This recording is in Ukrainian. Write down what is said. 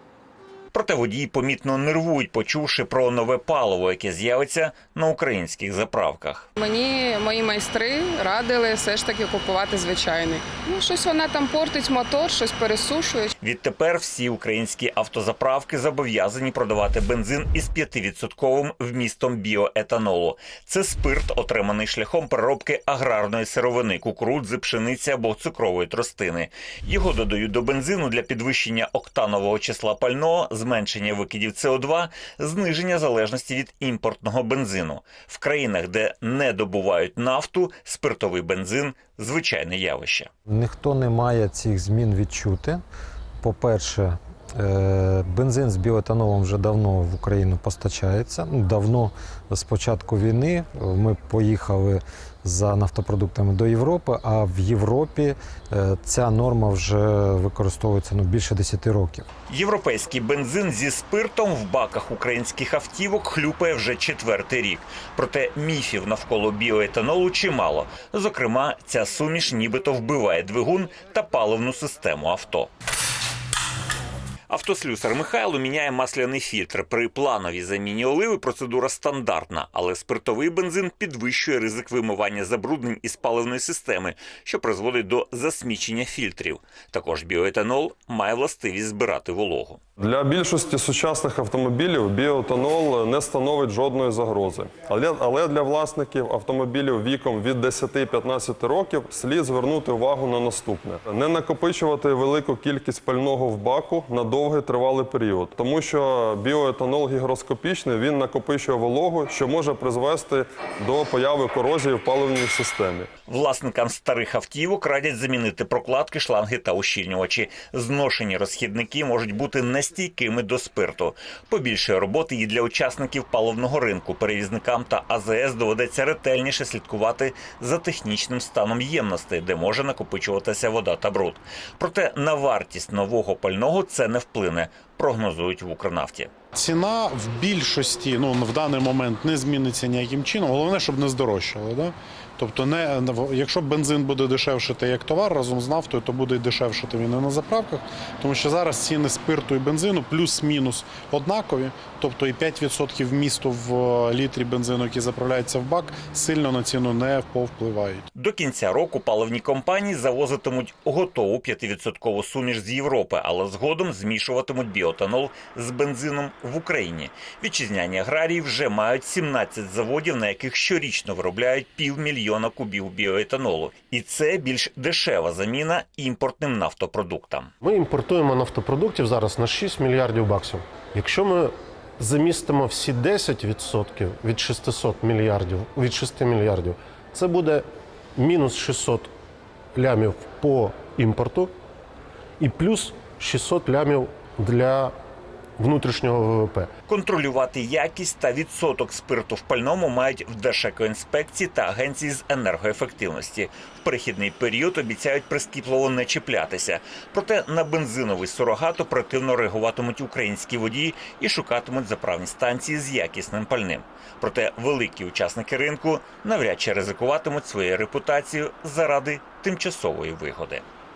Проте водії помітно нервують, почувши про нове паливо, яке з'явиться на українських заправках. Мені мої майстри радили все ж таки купувати звичайний. Ну, щось вона там портить мотор, щось пересушує. Відтепер всі українські автозаправки зобов'язані продавати бензин із 5% вмістом біоетанолу. Це спирт, отриманий шляхом переробки аграрної сировини, кукурудзи, пшениці або цукрової тростини. Його додають до бензину для підвищення октанового числа пального, зменшення викидів СО2, зниження залежності від імпортного бензину. В країнах, де не добувають нафту, спиртовий бензин звичайне явище. Ніхто не має цих змін відчути. По-перше, е, бензин з біоетанолом вже давно в Україну постачається. Ну, Давно з початку війни ми поїхали за нафтопродуктами до Європи, а в Європі е, ця норма вже використовується ну, більше 10 років. Європейський бензин зі спиртом в баках українських автівок хлюпає вже четвертий рік. Проте міфів навколо біоетанолу чимало. Зокрема, ця суміш нібито вбиває двигун та паливну систему авто. Автослюсар Михайло міняє масляний фільтр. При плановій заміні оливи процедура стандартна, але спиртовий бензин підвищує ризик вимивання забруднень із паливної системи, що призводить до засмічення фільтрів. Також біоетанол має властивість збирати вологу. Для більшості сучасних автомобілів біоетанол не становить жодної загрози. Але, але для власників автомобілів віком від 10-15 років слід звернути увагу на наступне: не накопичувати велику кількість пального в баку на довгий тривалий період, тому що біоетанол гігроскопічний він накопичує вологу, що може призвести до появи корозії в паливній системі. Власникам старих автівок радять замінити прокладки, шланги та ущільнювачі. Зношені розхідники можуть бути нестійкими до спирту. Побільше роботи і для учасників паливного ринку. Перевізникам та АЗС доведеться ретельніше слідкувати за технічним станом ємностей, де може накопичуватися вода та бруд. Проте на вартість нового пального це не вплине, прогнозують в Укрнафті. Ціна в більшості ну в даний момент не зміниться ніяким чином. Головне, щоб не здорожчало. Да? Тобто, не якщо бензин буде дешевшити як товар разом з нафтою, то буде дешевшити він і на заправках, тому що зараз ціни спирту і бензину плюс-мінус однакові. Тобто і 5% вмісту в е, літрі бензину, який заправляється в бак, сильно на ціну не повпливають. До кінця року паливні компанії завозитимуть готову 5% суміш з Європи, але згодом змішуватимуть біотанол з бензином в Україні. Вітчизняні аграрії вже мають 17 заводів, на яких щорічно виробляють півмільйона кубів біоетанолу, і це більш дешева заміна імпортним нафтопродуктам. Ми імпортуємо нафтопродуктів зараз на 6 мільярдів баксів. Якщо ми замістимо всі 10% від 600 мільярдів, від 6 мільярдів, це буде мінус 600 лямів по імпорту і плюс 600 лямів для внутрішнього ВВП. Контролювати якість та відсоток спирту в пальному мають в Держекоінспекції та агенції з енергоефективності. В перехідний період обіцяють прискіпливо не чіплятися. Проте на бензиновий сурогат оперативно реагуватимуть українські водії і шукатимуть заправні станції з якісним пальним. Проте великі учасники ринку навряд чи ризикуватимуть своєю репутацією заради тимчасової вигоди.